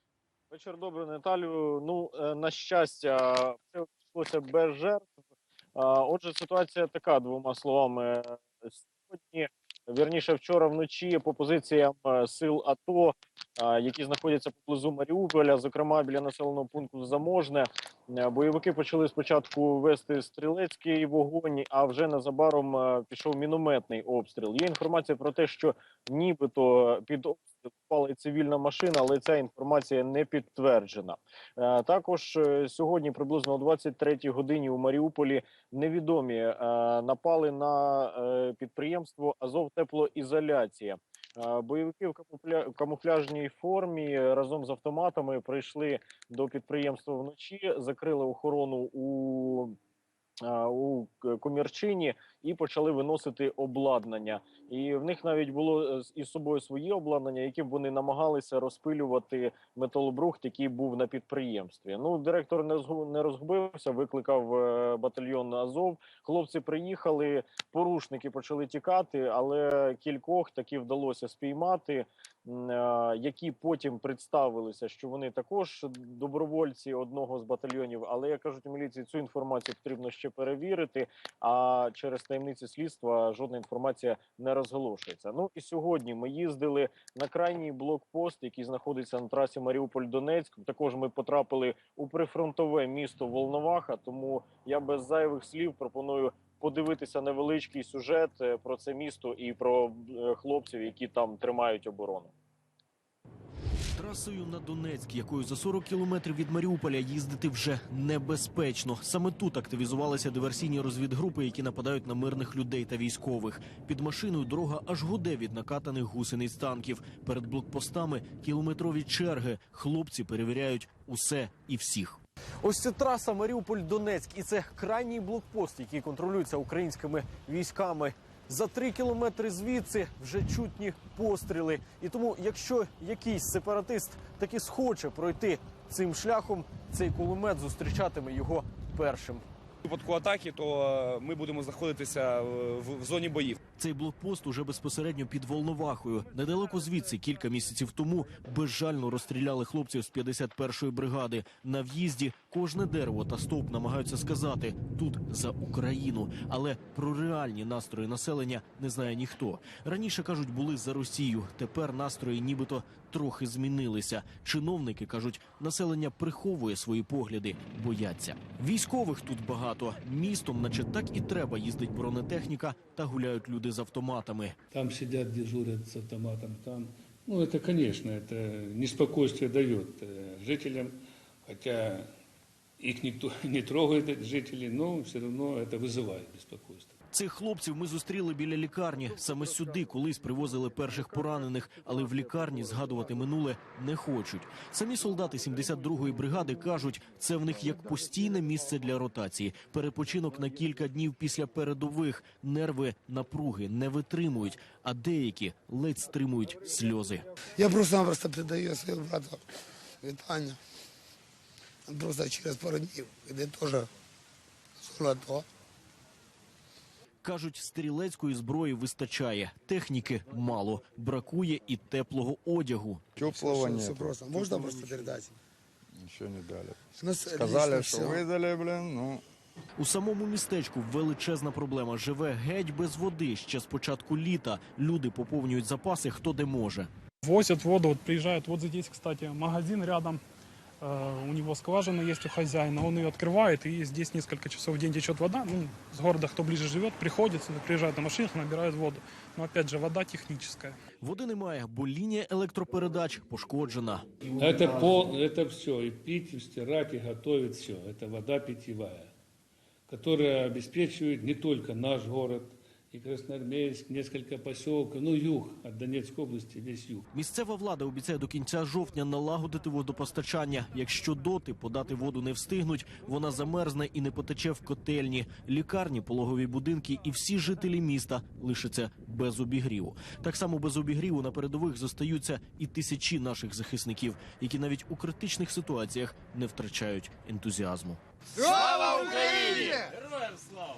Вечір добрий, Наталю. Ну, е, на щастя, все обійшлося без жертв. Отже, ситуація така двома словами. Сьогодні, вірніше, вчора вночі по позиціям е, сил АТО, які знаходяться поблизу Маріуполя, зокрема біля населеного пункту Заможне, е, бойовики почали спочатку вести стрілецький вогонь, а вже незабаром е, пішов мінометний обстріл. Є інформація про те, що нібито під обстріл впала і цивільна машина, але ця інформація не підтверджена. Е, Також е, сьогодні, приблизно о 23-й годині у Маріуполі, невідомі е, напали на е, підприємство Азов Теплоізоляція. Е, Бойовики в камуфля- камуфляжній формі разом з автоматами прийшли до підприємства вночі, закрили охорону у, у комірчині і почали виносити обладнання. І в них навіть було е, із собою своє обладнання, яким вони намагалися розпилювати металобрухт, який був на підприємстві. Ну, директор не згу- не розгубився, викликав е, батальйон Азов. Хлопці приїхали, порушники почали тікати, але кількох таки вдалося спіймати, які потім представилися, що вони також добровольці одного з батальйонів. Але як кажуть у міліції, цю інформацію потрібно ще перевірити. А через таємниці слідства жодна інформація не розголошується. Ну і сьогодні ми їздили на крайній блокпост, який знаходиться на трасі Маріуполь-Донецьк. Також ми потрапили у прифронтове місто Волноваха. Тому я без зайвих слів пропоную подивитися невеличкий сюжет е, про це місто і про е, хлопців, які там тримають оборону. Трасою на Донецьк, якою за 40 кілометрів від Маріуполя їздити вже небезпечно. Саме тут активізувалися диверсійні розвідгрупи, які нападають на мирних людей та військових. Під машиною дорога аж гуде від накатаних гусениць танків. Перед блокпостами кілометрові черги. Хлопці перевіряють усе і всіх. Ось це траса Маріуполь-Донецьк, і це крайній блокпост, який контролюється українськими військами. За три кілометри звідси вже чутні постріли. І тому, якщо якийсь сепаратист таки схоче пройти цим шляхом, цей кулемет зустрічатиме його першим. У випадку атаки, то е, ми будемо знаходитися е, в, в зоні боїв. Цей блокпост уже безпосередньо під Волновахою. Недалеко звідси кілька місяців тому безжально розстріляли хлопців з 51-ї бригади. На в'їзді кожне дерево та стовп намагаються сказати тут за Україну. Але про реальні настрої населення не знає ніхто. Раніше кажуть, були за Росію. Тепер настрої нібито трохи змінилися. Чиновники кажуть, населення приховує свої погляди, бояться. Військових тут багато. Містом, наче так і треба, їздить бронетехніка та гуляють люди люди з автоматами. Там сидять, дежурять з автоматом. Там ну це, звісно, це неспокійство дає э, жителям, хоча їх ніхто не трогає жителі, але все одно це визиває безпокійство. Цих хлопців ми зустріли біля лікарні. Саме сюди колись привозили перших поранених, але в лікарні згадувати минуле не хочуть. Самі солдати 72-ї бригади кажуть, це в них як постійне місце для ротації. Перепочинок на кілька днів після передових. Нерви напруги не витримують, а деякі ледь стримують сльози. Я просто-напросто передаю своєму брату вітання. Просто через пару днів, де теж золото. Кажуть, стрілецької зброї вистачає, техніки мало, бракує і теплого одягу. Теплого Все нет. просто. Можна просто передати? Еще не дали. У нас Сказали, лично что все. выдали, ну, У самому містечку величезна проблема. Живе геть без води. Ще з початку літа люди поповнюють запаси хто де може. Возят воду, вот приезжают, вот здесь, кстати, магазин рядом, Э, у него скважина есть у хозяина, он ее открывает, и здесь несколько часов в день течет вода. Ну, с города, кто ближе живет, приходит, ну, приезжают на машинах, набирают воду. Но опять же, вода техническая. Води немає, бо лінія електропередач пошкоджена. Это пол, это все, и пить, и стирать, и готовить все. Это вода питьевая, которая обеспечивает не только наш город, и Красноармейск, несколько поселков, ну, юг от Донецкой области, весь юг. Місцева влада обіцяє до кінця жовтня налагодити водопостачання. Якщо доти подати воду не встигнуть, вона замерзне і не потече в котельні. Лікарні, пологові будинки і всі жителі міста лишаться без обігріву. Так само без обігріву на передових зостаються і тисячі наших захисників, які навіть у критичних ситуаціях не втрачають ентузіазму. Слава Україні!